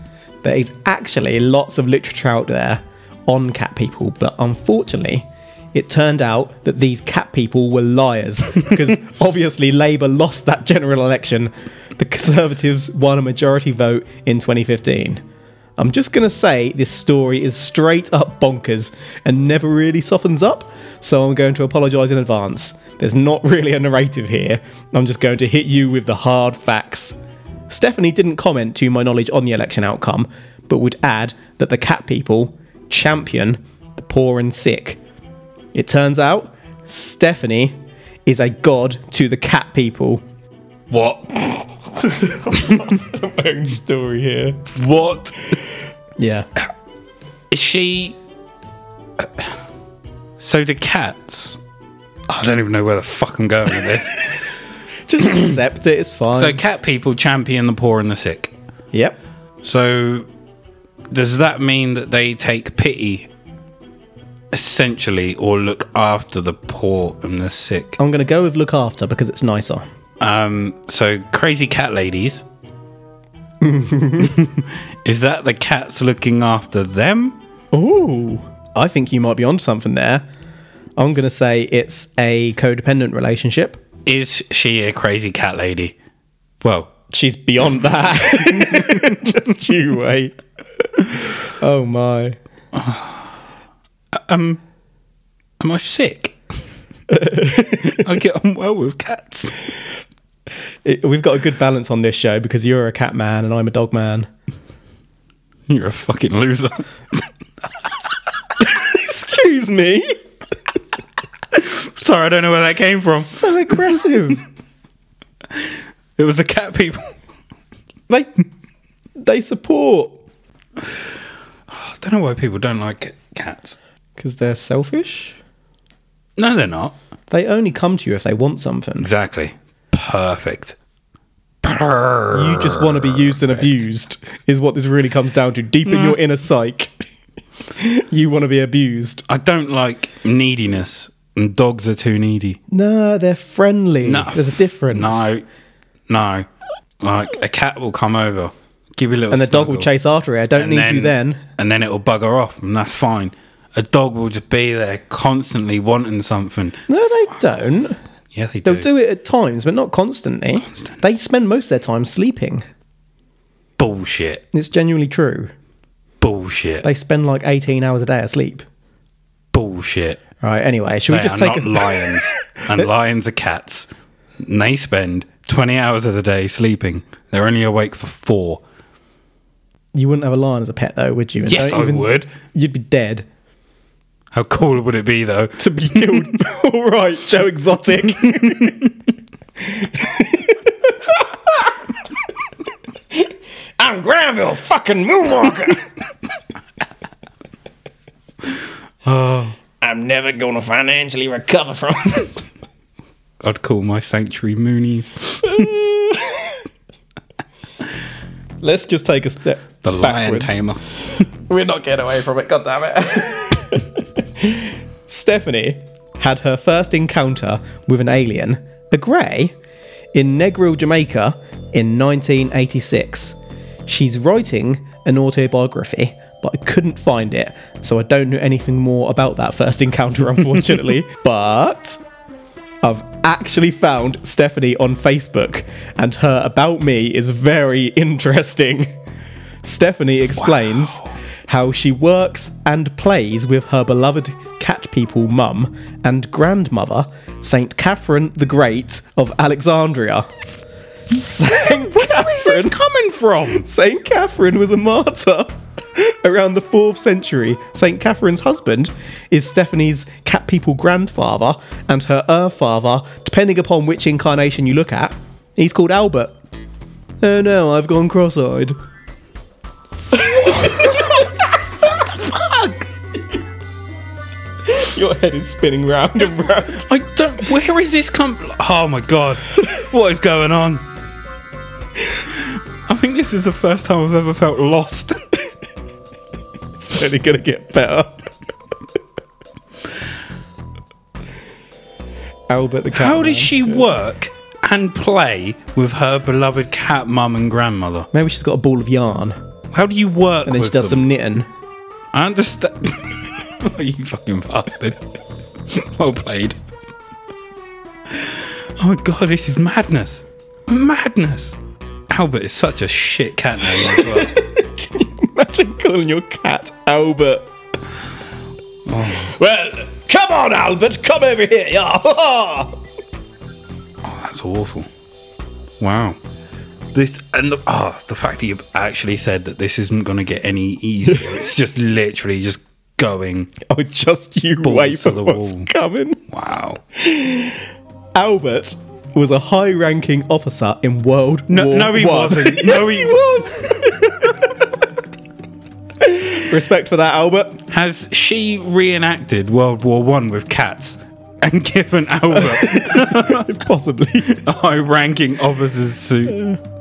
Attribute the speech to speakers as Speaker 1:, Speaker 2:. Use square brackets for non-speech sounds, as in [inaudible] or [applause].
Speaker 1: There is actually lots of literature out there on cat people, but unfortunately, it turned out that these cat people were liars [laughs] because obviously Labour lost that general election. The Conservatives won a majority vote in 2015. I'm just going to say this story is straight up bonkers and never really softens up, so I'm going to apologise in advance. There's not [laughs] really a narrative here, I'm just going to hit you with the hard facts. Stephanie didn't comment to my knowledge on the election outcome, but would add that the cat people champion the poor and sick. It turns out Stephanie is a god to the cat people.
Speaker 2: What?
Speaker 1: Own [laughs] story here.
Speaker 2: What?
Speaker 1: [coughs] Yeah.
Speaker 2: Is she? uh, So the cats. I don't even know where the fuck I'm going with this.
Speaker 1: Just accept it, it's fine.
Speaker 2: [laughs] so cat people champion the poor and the sick.
Speaker 1: yep.
Speaker 2: So does that mean that they take pity, essentially, or look after the poor and the sick?
Speaker 1: I'm going to go with look after because it's nicer.
Speaker 2: Um. So crazy cat ladies. [laughs] Is that the cats looking after them?
Speaker 1: Ooh. I think you might be on something there. I'm going to say it's a codependent relationship.
Speaker 2: Is she a crazy cat lady? Well,
Speaker 1: She's beyond that. [laughs] Just you wait. Oh my.
Speaker 2: Am I [laughs] sick? I get on well with cats.
Speaker 1: It- we've got a good balance on this show because you're a cat man and I'm a dog man.
Speaker 2: You're a fucking loser.
Speaker 1: Excuse me.
Speaker 2: Sorry, I don't know where that came from.
Speaker 1: So aggressive.
Speaker 2: It was the cat people.
Speaker 1: they they support
Speaker 2: I don't know why people don't like ca- cats.
Speaker 1: because they're selfish.
Speaker 2: No, they're not.
Speaker 1: They only come to you if they want something.
Speaker 2: Exactly. Perfect. Purr.
Speaker 1: You just want to be used and abused is what this really comes down to. Deep in your inner psyche, [laughs] you want to be abused.
Speaker 2: I don't like neediness, and dogs are too needy.
Speaker 1: No, they're friendly. There's a difference.
Speaker 2: No, no. Like a cat will come over, give you a little,
Speaker 1: And the dog will
Speaker 2: snuggle.
Speaker 1: chase after it. I don't
Speaker 2: and
Speaker 1: need you then.
Speaker 2: And then it'll bugger off, and that's fine. A dog will just be there constantly wanting something.
Speaker 1: No, they don't.
Speaker 2: Yeah, they
Speaker 1: They'll
Speaker 2: do.
Speaker 1: do it at times, but not constantly. They spend most of their time sleeping.
Speaker 2: Bullshit.
Speaker 1: It's genuinely true.
Speaker 2: Bullshit.
Speaker 1: They spend like 18 hours a day asleep.
Speaker 2: Bullshit.
Speaker 1: Right, anyway, should
Speaker 2: They
Speaker 1: we just
Speaker 2: are
Speaker 1: take
Speaker 2: not
Speaker 1: a... [laughs]
Speaker 2: lions, and lions are cats. And they spend 20 hours of the day sleeping. They're only awake for four.
Speaker 1: You wouldn't have a lion as a pet, though, would you? And
Speaker 2: Yes,
Speaker 1: don't
Speaker 2: I would.
Speaker 1: You'd be dead.
Speaker 2: How cool would it be though?
Speaker 1: to be
Speaker 2: [laughs]
Speaker 1: killed. [laughs] All right, Joe Exotic. I'm Granville fucking Moonwalker. I'm never gonna financially recover from [laughs] this.
Speaker 2: I'd call my sanctuary Moonies.
Speaker 1: Let's just take a step.
Speaker 2: The lion
Speaker 1: backwards.
Speaker 2: tamer.
Speaker 1: We're not getting away from it, god damn it. [laughs] Stephanie had her first encounter with an alien, a grey, in Negril, Jamaica in 1986. She's writing an autobiography, but I couldn't find it, so I don't know anything more about that first encounter, [laughs] unfortunately. but I've actually found Stephanie on Facebook, and her About Me is very [laughs] interesting. Stephanie explains how she works and plays with her beloved cat people mum and grandmother, St. Catherine the Great of Alexandria. [laughs] St.
Speaker 2: Where's
Speaker 1: Catherine,
Speaker 2: this coming
Speaker 1: [laughs]
Speaker 2: from?
Speaker 1: St. Catherine was a martyr. [laughs] Around the 4th century, St. Catherine's husband is Stephanie's cat people grandfather and her er father, depending upon which incarnation you look at. He's called Albert. Oh no, I've gone cross eyed.
Speaker 2: Fuck!
Speaker 1: Your head is spinning round and round.
Speaker 2: I don't. Where is this come? Oh
Speaker 1: [laughs]
Speaker 2: my god! What is going on? I think this is the first time I've ever felt lost.
Speaker 1: It's [laughs] only gonna get better. Albert the cat.
Speaker 2: How
Speaker 1: man.
Speaker 2: does she work and play with her beloved cat mum and grandmother?
Speaker 1: Maybe she's got a ball of yarn,
Speaker 2: How do you work
Speaker 1: and then she
Speaker 2: with
Speaker 1: does
Speaker 2: them?
Speaker 1: some knitting.
Speaker 2: I understand. [laughs] you fucking bastard. [laughs] well played. Oh my god, this is madness. Madness. Albert is such a shit cat name as well.
Speaker 1: Imagine calling your cat Albert. Well, come on, Albert, come over here, [laughs] Oh, yeah.
Speaker 2: That's awful. Wow. This and the, ah, the fact that you've actually said that this isn't going to get any easier. it's just literally just going.
Speaker 1: oh, just you wait
Speaker 2: to
Speaker 1: for
Speaker 2: the
Speaker 1: what's
Speaker 2: wall.
Speaker 1: coming.
Speaker 2: Wow.
Speaker 1: [laughs] Albert was a high-ranking officer in World
Speaker 2: No-
Speaker 1: War
Speaker 2: no, he
Speaker 1: One. [laughs] yes,
Speaker 2: wasn't. No,
Speaker 1: he,
Speaker 2: he-
Speaker 1: was. Respect for that, Albert.
Speaker 2: Has she reenacted World War One with cats and [laughs] given Albert
Speaker 1: Possibly.
Speaker 2: a high-ranking officer's suit?